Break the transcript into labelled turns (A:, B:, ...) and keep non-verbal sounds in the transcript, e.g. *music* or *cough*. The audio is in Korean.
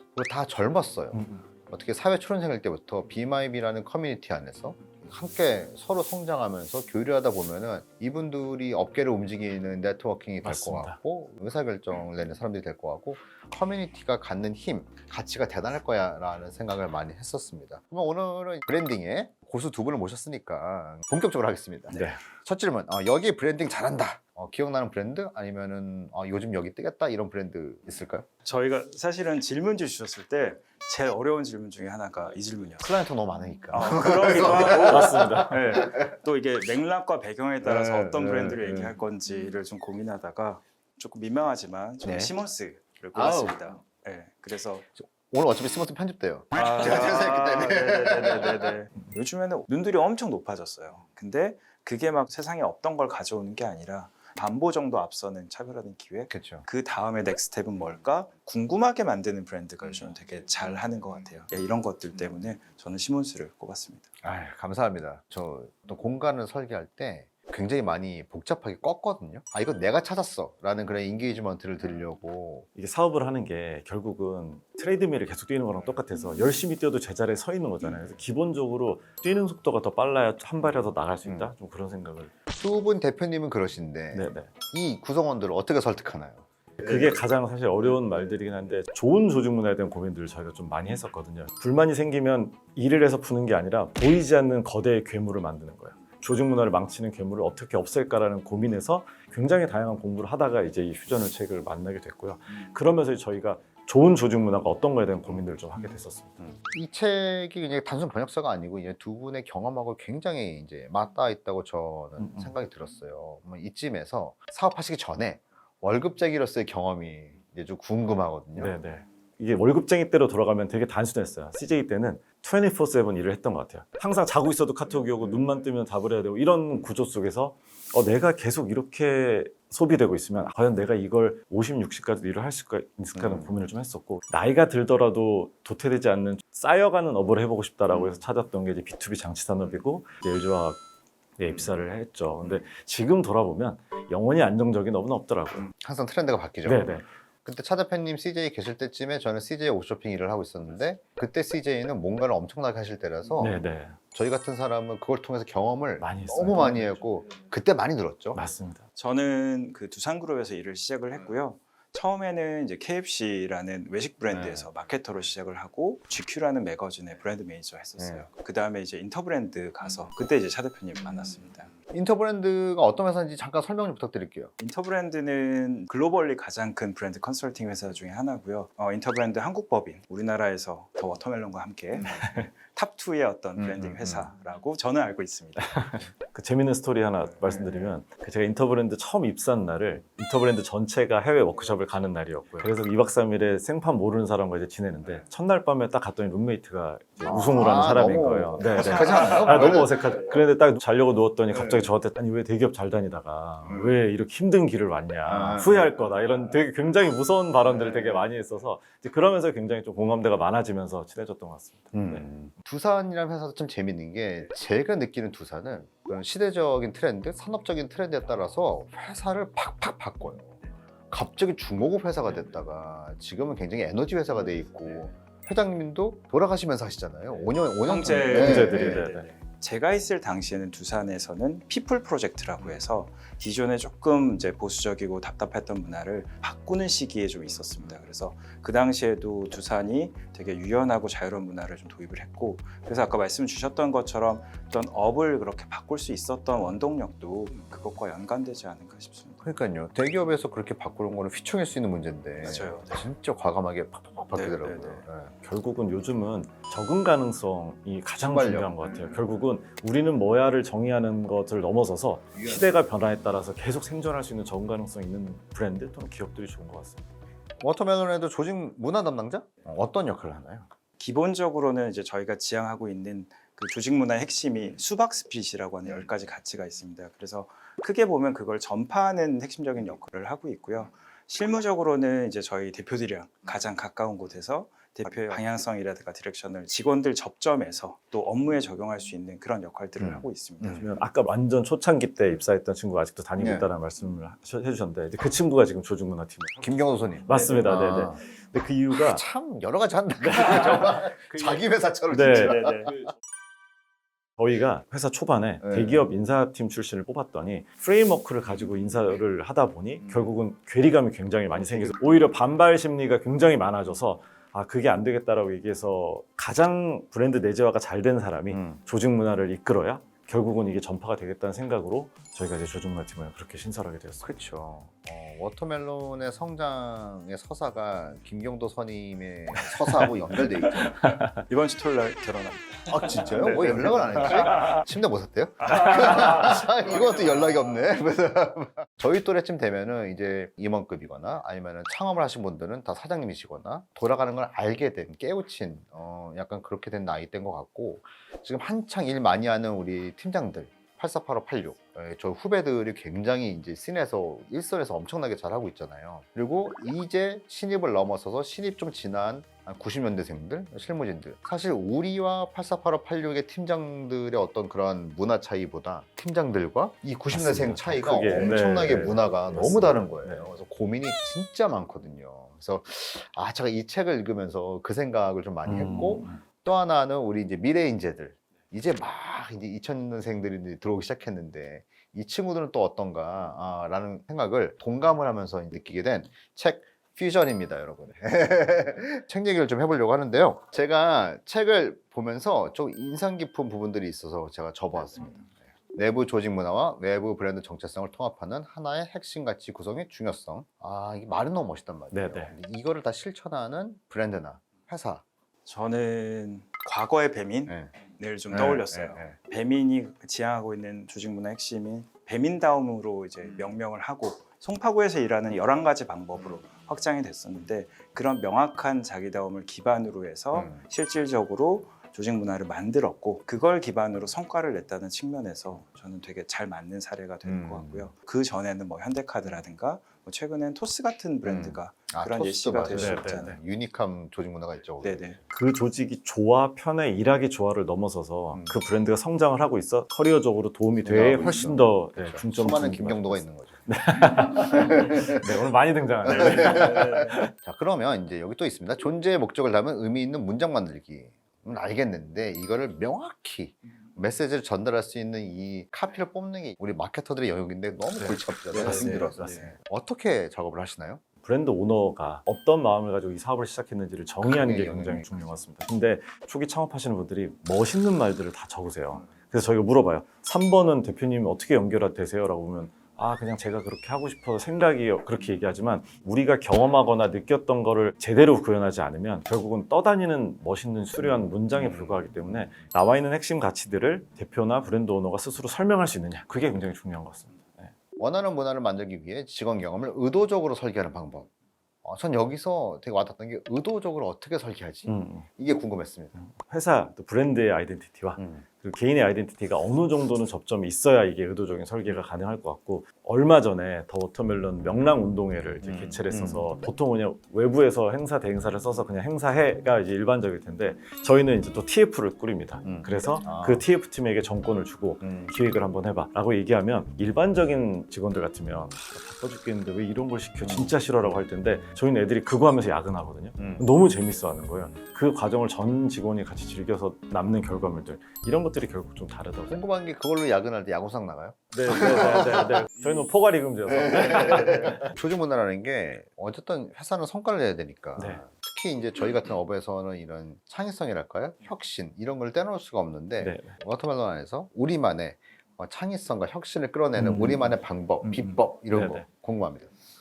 A: 그리고 다 젊었어요.
B: 음,
A: 어떻게 사회 초년생일 때부터 비마이비라는 커뮤니티 안에서 함께 서로 성장하면서 교류하다 보면은 이분들이 업계를 움직이는 네트워킹이 될 것
B: 맞습니다.
A: 같고 의사결정을 내는 사람들이 될 것 같고 커뮤니티가 갖는 힘, 가치가 대단할 거야라는 생각을 많이 했었습니다. 그럼 오늘은 브랜딩에 고수 두 분을 모셨으니까 본격적으로 하겠습니다.
B: 네.
A: 첫 질문, 어, 여기 브랜딩 잘한다. 어, 기억나는 브랜드 아니면은 어, 요즘 여기 뜨겠다 이런 브랜드 있을까요?
C: 저희가 사실은 질문지 주셨을 때 제일 어려운 질문 중에 하나가 이 질문이었어요.
A: 클라이언트 너무 많으니까.
C: 어, 그러기도 *laughs* 하고
B: 맞습니다.
C: 네. 또 이게 맥락과 배경에 따라서
A: 네,
C: 어떤
A: 네,
C: 브랜드를
A: 네.
C: 얘기할 건지를 좀 고민하다가 조금 민망하지만 저는
A: 네.
C: 시몬스를 꼽았습니다. 네. 그래서
A: 오늘 어차피 스마트 편집돼요.
C: 아,
A: 제가 퇴사했기 때문에.
C: 네네네네. *laughs* 요즘에는 눈들이 엄청 높아졌어요. 근데 그게 막 세상에 없던 걸 가져오는 게 아니라 반보 정도 앞서는 차별화된 기획.
A: 그렇죠.
C: 그 다음에 넥스트 스텝은 뭘까? 궁금하게 만드는 브랜드가 요즘 되게 잘 하는 것 같아요. 예, 이런 것들 때문에 저는 시몬스를 꼽았습니다.
A: 아 감사합니다. 저또 공간을 설계할 때 굉장히 많이 복잡하게 껐거든요. 아 이거 내가 찾았어 라는 그런 인게이지먼트를 드리려고
B: 이게 사업을 하는 게 결국은 트레이드밀을 계속 뛰는 거랑 똑같아서 열심히 뛰어도 제자리에 서 있는 거잖아요. 그래서 기본적으로 뛰는 속도가 더 빨라야 한 발이라도 나갈 수 있다. 좀 그런 생각을.
A: 두 분 대표님은 그러신데
B: 네 네.
A: 이 구성원들을 어떻게 설득하나요?
B: 그게 가장 사실 어려운 말들이긴 한데 좋은 조직 문화에 대한 고민들을 저희가 좀 많이 했었거든요. 불만이 생기면 일을 해서 푸는 게 아니라 보이지 않는 거대의 괴물을 만드는 거예요. 조직 문화를 망치는 괴물을 어떻게 없앨까라는 고민에서 굉장히 다양한 공부를 하다가 이제 이 휴전을 책을 만나게 됐고요. 그러면서 저희가 좋은 조직 문화가 어떤 거에 대한 고민들을 좀 하게 됐었습니다.
A: 이 책이 그냥 단순 번역서가 아니고 이제 두 분의 경험하고 굉장히 이제 맞닿아 있다고 저는
B: 음, 음.
A: 생각이 들었어요. 뭐 이쯤에서 사업하시기 전에 월급쟁이로서의 경험이 이제 좀 궁금하거든요.
B: 네네. 이게 월급쟁이 때로 돌아가면 되게 단순했어요. CJ 때는 24/7 일을 했던 것 같아요. 항상 자고 있어도 카톡이 오고 눈만 뜨면 답을 해야 되고 이런 구조 속에서 어, 내가 계속 이렇게 소비되고 있으면 과연 내가 이걸 50, 60까지 일을 할 수가 있을까 하는
A: 음.
B: 고민을 좀 했었고 나이가 들더라도 도태되지 않는 쌓여가는 업을 해보고 싶다라고 해서 찾았던 게 이제 B2B 장치 산업이고 LG화학 에 입사를 했죠. 근데 지금 돌아보면 영원히 안정적인 업은 없더라고요.
A: 항상 트렌드가 바뀌죠.
B: 네네.
A: 그때 차 대표님 CJ 계실 때쯤에 저는 CJ 옷쇼핑 일을 하고 있었는데 그때 CJ는 뭔가를 엄청나게 하실 때라서
B: 네네.
A: 저희 같은 사람은 그걸 통해서 경험을
B: 많이 했어요.
A: 너무 많이 했고 그때 많이 늘었죠.
B: 맞습니다.
C: 저는 그 두산그룹에서 일을 시작을 했고요. 처음에는 이제 KFC라는 외식
A: 네.
C: 브랜드에서 마케터로 시작을 하고 GQ라는 매거진의 브랜드 매니저 했었어요.
A: 네.
C: 그 다음에 이제 인터브랜드 가서 그때 이제 차 대표님 만났습니다.
A: 인터브랜드가 어떤 회사인지 잠깐 설명 좀 부탁드릴게요.
C: 인터브랜드는 글로벌리 가장 큰 브랜드 컨설팅 회사 중에 하나고요. 어, 인터브랜드 한국법인 우리나라에서 더 워터멜론과 함께 *laughs* 탑 2의 어떤
A: 음,
C: 브랜딩
A: 음, 음.
C: 회사라고 저는 알고 있습니다. *laughs*
B: 그 재밌는 스토리 하나 말씀드리면 그 제가 인터브랜드 처음 입사한 날을 인터브랜드 전체가 해외 워크숍을 가는 날이었고요. 그래서 2박 3일에 생판 모르는 사람과 이제 지내는데 첫날 밤에 딱 갔더니 룸메이트가 이제 우승을 하는
A: 아,
B: 사람인
A: 너무
B: 거예요. 네, 네.
A: 어색하지 않아요?
B: 아, 너무 어색하죠. 그런데 딱 자려고 누웠더니
A: 네.
B: 갑자기 저한테 아니 왜 대기업 잘 다니다가
A: 음.
B: 왜 이렇게 힘든 길을 왔냐
A: 아.
B: 후회할 거다 이런 되게 굉장히 무서운 발언들을 되게 많이 했어서 이제 그러면서 굉장히 좀 공감대가 많아지면서 친해졌던 것 같습니다. 네.
A: 음. 두산이라는 회사도 참 재밌는 게 제가 느끼는 두산은 그런 시대적인 트렌드, 산업적인 트렌드에 따라서 회사를 팍팍 바꿔요. 갑자기 중고급 회사가 됐다가 지금은 굉장히 에너지 회사가 돼 있고 회장님도 돌아가시면서 하시잖아요. 5년 5년
C: 형제
B: 형제들이,
C: 네,
B: 네,
C: 네, 네. 제가 있을 당시에는 두산에서는 피플 프로젝트라고 해서 기존에 조금 이제 보수적이고 답답했던 문화를 바꾸는 시기에 좀 있었습니다. 그래서 그 당시에도 두산이 되게 유연하고 자유로운 문화를 좀 도입을 했고 그래서 아까 말씀 주셨던 것처럼 어떤 업을 그렇게 바꿀 수 있었던 원동력도 그것과 연관되지 않은가 싶습니다.
A: 그러니까요. 대기업에서 그렇게 바꾸는 거는 휘청일 수 있는 문제인데
C: 맞아요. 네.
A: 진짜 과감하게 팍팍 바뀌더라고요.
C: 네, 네,
A: 네.
B: 결국은 요즘은 적응 가능성이 가장
A: 순발력.
B: 중요한 것 같아요. 결국은 우리는 뭐야를 정의하는 것을 넘어서서 시대가 변화에 따라서 계속 생존할 수 있는 적응 가능성 있는 브랜드 또는 기업들이 좋은 것 같습니다.
A: 워터멜론에도 조직 문화 담당자 어떤 역할을 하나요?
C: 기본적으로는 이제 저희가 지향하고 있는 그 조직 문화의 핵심이 수박 스핏이라고 하는 열 가지 가치가 있습니다. 그래서 크게 보면 그걸 전파하는 핵심적인 역할을 하고 있고요. 실무적으로는 이제 저희 대표들이랑 가장 가까운 곳에서 대표의 방향성이라든가 디렉션을 직원들 접점에서 또 업무에 적용할 수 있는 그런 역할들을
A: 음.
C: 하고 있습니다.
A: 음.
B: 그러면 아까 완전 초창기 때 입사했던 친구가 아직도 다니고
A: 네.
B: 있다는 말씀을 해주셨는데 이제 그 친구가 지금 조직문화팀을 하고
A: 김경호 손님.
B: 맞습니다.
A: 아,
B: 네네. 근데 그 이유가
A: 참 여러 가지 한다. *laughs* 정말 자기 회사 처럼
B: 네,
A: 진짜.
B: 네, 네. 저희가 회사 초반에
A: 네.
B: 대기업 인사팀 출신을 뽑았더니 프레임워크를 가지고 인사를 하다 보니
A: 음.
B: 결국은 괴리감이 굉장히 많이 생겨서 오히려 반발 심리가 굉장히 많아져서 아 그게 안 되겠다라고 얘기해서 가장 브랜드 내재화가 잘 된 사람이
A: 음.
B: 조직 문화를 이끌어야 결국은 이게 전파가 되겠다는 생각으로 저희가 이제 조직 문화팀을 그렇게 신설하게 되었습니다.
A: 그렇죠. 어, 워터멜론의 성장의 서사가 김경도 선임의 서사하고 *laughs* 연결돼 있죠.
C: 이번 주 토요일 날 결혼합니다.
A: 아 진짜요?
B: 네,
A: 왜
B: 네.
A: 연락을 안 했지? 침대 못 샀대요? *laughs* 이것도 연락이 없네. 그래서 *laughs* 저희 또래쯤 되면은 이제 임원급이거나 아니면은 창업을 하신 분들은 다 사장님이시거나 돌아가는 걸 알게 된 깨우친 어, 약간 그렇게 된 나이 대인 것 같고 지금 한창 일 많이 하는 우리 팀장들 848586 예, 저 후배들이 굉장히 이제 씬에서 일선에서 엄청나게 잘하고 있잖아요. 그리고 이제 신입을 넘어서서 신입 좀 지난 90년대생들, 실무진들. 사실 우리와 848586의 팀장들의 어떤 그런 문화 차이보다 팀장들과 이 90년대생
B: 맞습니다.
A: 차이가
B: 크게,
A: 엄청나게
B: 네, 네.
A: 문화가 너무
B: 맞습니다.
A: 다른 거예요.
B: 네.
A: 그래서 고민이 진짜 많거든요. 그래서 아 제가 이 책을 읽으면서 그 생각을 좀 많이 했고
B: 음.
A: 또 하나는 우리 이제 미래 인재들 이제 막 이제 2000년생들이 이제 들어오기 시작했는데 이 친구들은 또 어떤가라는 생각을 동감을 하면서 느끼게 된 책 퓨전입니다, 여러분. *laughs* 책 얘기를 좀 해보려고 하는데요. 제가 책을 보면서 좀 인상 깊은 부분들이 있어서 제가 접어왔습니다. 내부 조직 문화와 외부 브랜드 정체성을 통합하는 하나의 핵심 가치 구성의 중요성. 아, 이 말은 너무 멋있단 말이에요.
B: 네네.
A: 근데 이거를 다 실천하는 브랜드나 회사.
C: 저는 과거의 배민을
A: 네.
C: 좀
A: 네,
C: 떠올렸어요.
A: 네, 네.
C: 배민이 지향하고 있는 조직 문화 핵심인 배민다움으로 이제
A: 음.
C: 명명을 하고 송파구에서 일하는 11가지 방법으로 확장이 됐었는데 그런 명확한 자기다움을 기반으로 해서
A: 음.
C: 실질적으로 조직 문화를 만들었고 그걸 기반으로 성과를 냈다는 측면에서 저는 되게 잘 맞는 사례가 되는
A: 음.
C: 것 같고요. 그 전에는 뭐 현대카드라든가 뭐 최근엔 토스 같은 브랜드가
A: 아,
C: 그런 예시가 될수
A: 맞아요.
C: 있잖아요.
A: 네, 네. 유니크한 조직 문화가 있죠.
C: 네네.
B: 그 조직이 조화, 편의, 일하기 조화를 넘어서서
A: 음.
B: 그 브랜드가 성장을 하고 있어 커리어적으로 도움이 돼 훨씬
A: 있죠.
B: 더 네,
A: 그렇죠.
B: 중점을
A: 수많은 김경도가
B: 것
A: 있는 거죠. *laughs*
B: 네, 오늘 많이 등장하네요.
A: 자 그러면 이제 여기 또 있습니다. 존재의 목적을 담은 의미 있는 문장 만들기. 는 알겠는데 이거를 명확히 메시지를 전달할 수 있는 이 카피를 뽑는 게 우리 마케터들의 영역인데 너무
B: 네.
A: 골치 아프잖아요.
C: 네,
A: 힘들어서. 네. 어떻게 작업을 하시나요?
B: 브랜드 오너가 어떤 마음을 가지고 이 사업을 시작했는지를 정의하는 게 굉장히
A: 영향이
B: 중요한 것 같습니다. 근데 초기 창업하시는 분들이 멋있는 말들을 다 적으세요. 그래서 저희가 물어봐요. 3번은 대표님 어떻게 연결되세요? 라고 보면 아 그냥 제가 그렇게 하고 싶어서 생각이요 그렇게 얘기하지만 우리가 경험하거나 느꼈던 거를 제대로 구현하지 않으면 결국은 떠다니는 멋있는 수려한 문장에 불과하기 때문에 나와 있는 핵심 가치들을 대표나 브랜드 오너가 스스로 설명할 수 있느냐 그게 굉장히 중요한 것 같습니다. 네.
A: 원하는 문화를 만들기 위해 직원 경험을 의도적으로 설계하는 방법. 어, 전 여기서 되게 와닿던 게 의도적으로 어떻게 설계하지?
B: 음,
A: 이게 궁금했습니다.
B: 회사 또 브랜드의 아이덴티티와
A: 음.
B: 그리고 개인의 아이덴티티가 어느 정도는 접점이 있어야 이게 의도적인 설계가 가능할 것 같고 얼마 전에 더 워터멜론 명랑 운동회를 이제
A: 음,
B: 개최를 했어서 보통 그냥 외부에서 행사 대행사를 써서 그냥 행사해가 이제 일반적일 텐데 저희는 이제 또 TF를 꾸립니다.
A: 음.
B: 그래서
A: 아.
B: 그 TF 팀에게 정권을 주고
A: 음.
B: 기획을 한번 해봐라고 얘기하면 일반적인 직원들 같으면 아, 바빠 죽겠는데 왜 이런 걸 시켜 진짜 싫어라고 할 텐데 저희는 애들이 그거 하면서 야근하거든요.
A: 음.
B: 너무 재밌어하는 거예요. 그 과정을 전 직원이 같이 즐겨서 남는 결과물들 이런 것들이 결국 좀 다르다고.
A: 궁금한 게 그걸로 야근할 때 야구상 나가요?
B: 네, 네, 네, 네, 네. 저희는 포괄이 금제여서.
A: 조직 *laughs* 문화라는 게 어쨌든 회사는 성과를 내야 되니까
B: 네.
A: 특히 이제 저희 같은 업에서는 이런 창의성이랄까요? 혁신 이런 걸 떼놓을 수가 없는데
B: 네.
A: 워터멜론 안에서 우리만의 어, 창의성과 혁신을 끌어내는
B: 음.
A: 우리만의 방법,
B: 음,
A: 비법 이런
B: 네,
A: 거
B: 네.
A: 궁금합니다.